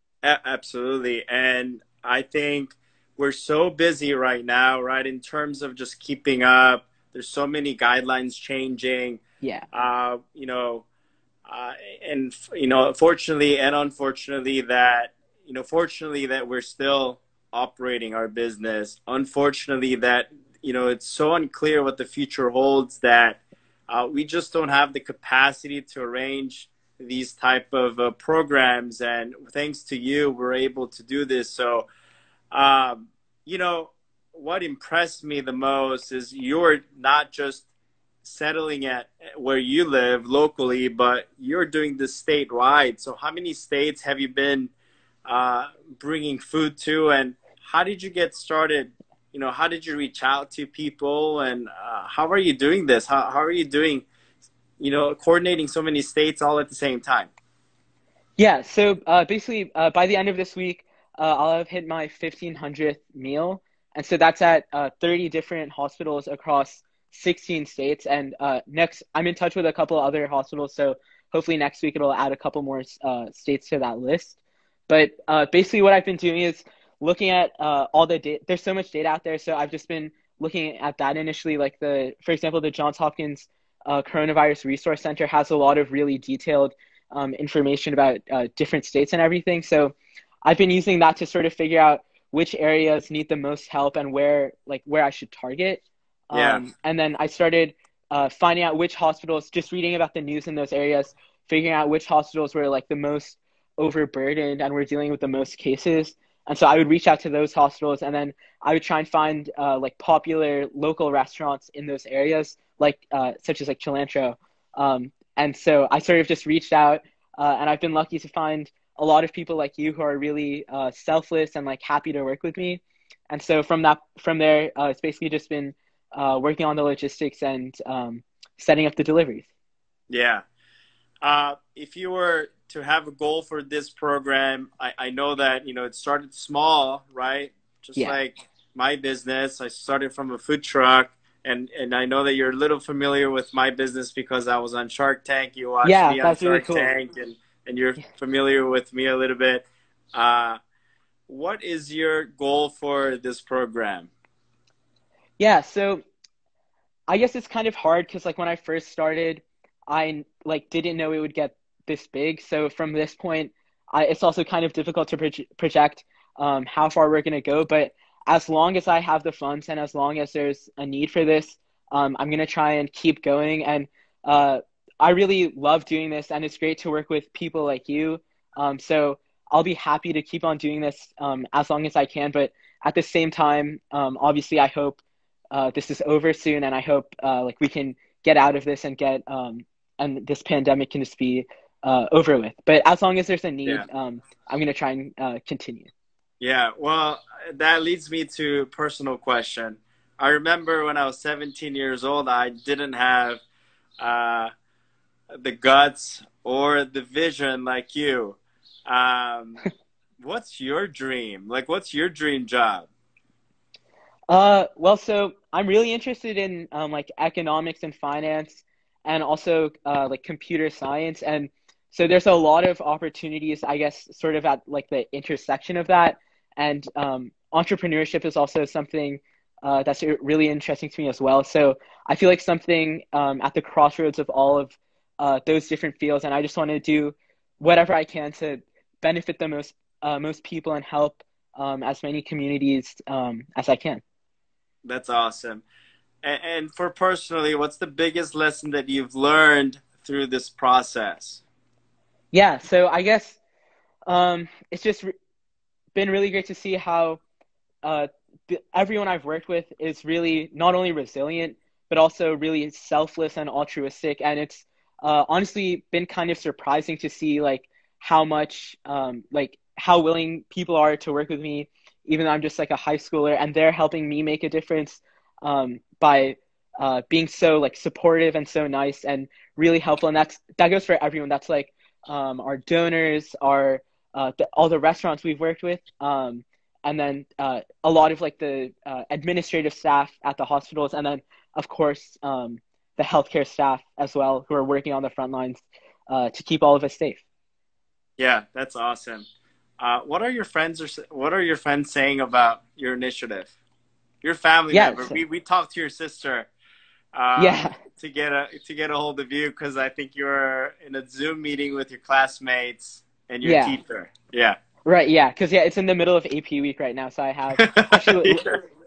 Absolutely, and I think we're so busy right now, right? In terms of just keeping up, there's so many guidelines changing. Yeah. Uh, you know, uh, and you know, fortunately and unfortunately, that you know, fortunately that we're still operating our business. Unfortunately, that you know, it's so unclear what the future holds that uh, we just don't have the capacity to arrange these type of uh, programs. And thanks to you, we're able to do this. So, um, you know, what impressed me the most is you're not just settling at where you live locally, but you're doing this statewide. So, how many states have you been uh, bringing food to, and how did you get started you know, how did you reach out to people and uh, how are you doing this? How, how are you doing, you know, coordinating so many states all at the same time? Yeah, so uh, basically, uh, by the end of this week, uh, I'll have hit my 1500th meal. And so that's at uh, 30 different hospitals across 16 states. And uh, next, I'm in touch with a couple other hospitals. So hopefully next week it'll add a couple more states to that list. But basically, what I've been doing is looking at uh, all the data. There's so much data out there, so I've just been looking at that initially. Like the, for example, the Johns Hopkins uh, Coronavirus Resource Center has a lot of really detailed um, information about uh, different states and everything. So I've been using that to sort of figure out which areas need the most help and where like where I should target. Yeah. Um, and then I started uh, finding out which hospitals, just reading about the news in those areas, figuring out which hospitals were like the most overburdened and were dealing with the most cases and so I would reach out to those hospitals, and then I would try and find uh, like popular local restaurants in those areas, like uh, such as like Cilantro. Um, and so I sort of just reached out, uh, and I've been lucky to find a lot of people like you who are really uh, selfless and like happy to work with me. And so from that, from there, uh, it's basically just been uh, working on the logistics and um, setting up the deliveries. Yeah. if you were to have a goal for this program. I, I know that you know it started small, right? Just yeah. like my business, I started from a food truck, and and I know that you're a little familiar with my business because I was on Shark Tank. You watched yeah, me on Shark really cool. Tank, and and you're familiar with me a little bit. Uh, what is your goal for this program? Yeah, so I guess it's kind of hard because like when I first started, I like didn't know it would get this big. So from this point, I, it's also kind of difficult to project um, how far we're going to go. But as long as I have the funds and as long as there's a need for this, um, I'm going to try and keep going. And uh, I really love doing this, and it's great to work with people like you. Um, so I'll be happy to keep on doing this um, as long as I can. But at the same time, um, obviously, I hope uh, this is over soon, and I hope uh, like we can get out of this and get um, and this pandemic can just be uh, over with. But as long as there's a need, yeah. um, I'm gonna try and uh, continue. Yeah, well, that leads me to a personal question. I remember when I was 17 years old, I didn't have uh, the guts or the vision like you. Um, what's your dream? Like, what's your dream job? Uh, well, so I'm really interested in um, like economics and finance, and also uh, like computer science. And so there's a lot of opportunities i guess sort of at like the intersection of that and um, entrepreneurship is also something uh, that's really interesting to me as well. So i feel like something um, at the crossroads of all of uh, those different fields and i just want to do whatever i can to benefit the most uh, most people and help um, as many communities um, as i can. That's awesome. And, and for personally what's the biggest lesson that you've learned through this process? Yeah, so I guess um, it's just been really great to see how uh, everyone I've worked with is really not only resilient but also really selfless and altruistic, and it's uh, honestly been kind of surprising to see like how much um, like how willing people are to work with me, even though I'm just like a high schooler, and they're helping me make a difference um, by uh, being so like supportive and so nice and really helpful, and that's that goes for everyone. That's like um, our donors, our uh, the, all the restaurants we've worked with, um, and then uh, a lot of like the uh, administrative staff at the hospitals, and then of course um, the healthcare staff as well who are working on the front lines. uh, to keep all of us safe. Yeah, that's awesome. Uh, what are your friends or what are your friends saying about your initiative? Your family yeah, member. So, we we talked to your sister. Uh, yeah. To get a to get a hold of you because I think you're in a Zoom meeting with your classmates and your yeah. teacher. Yeah. Right. Yeah. Because yeah, it's in the middle of AP week right now, so I have actually yeah.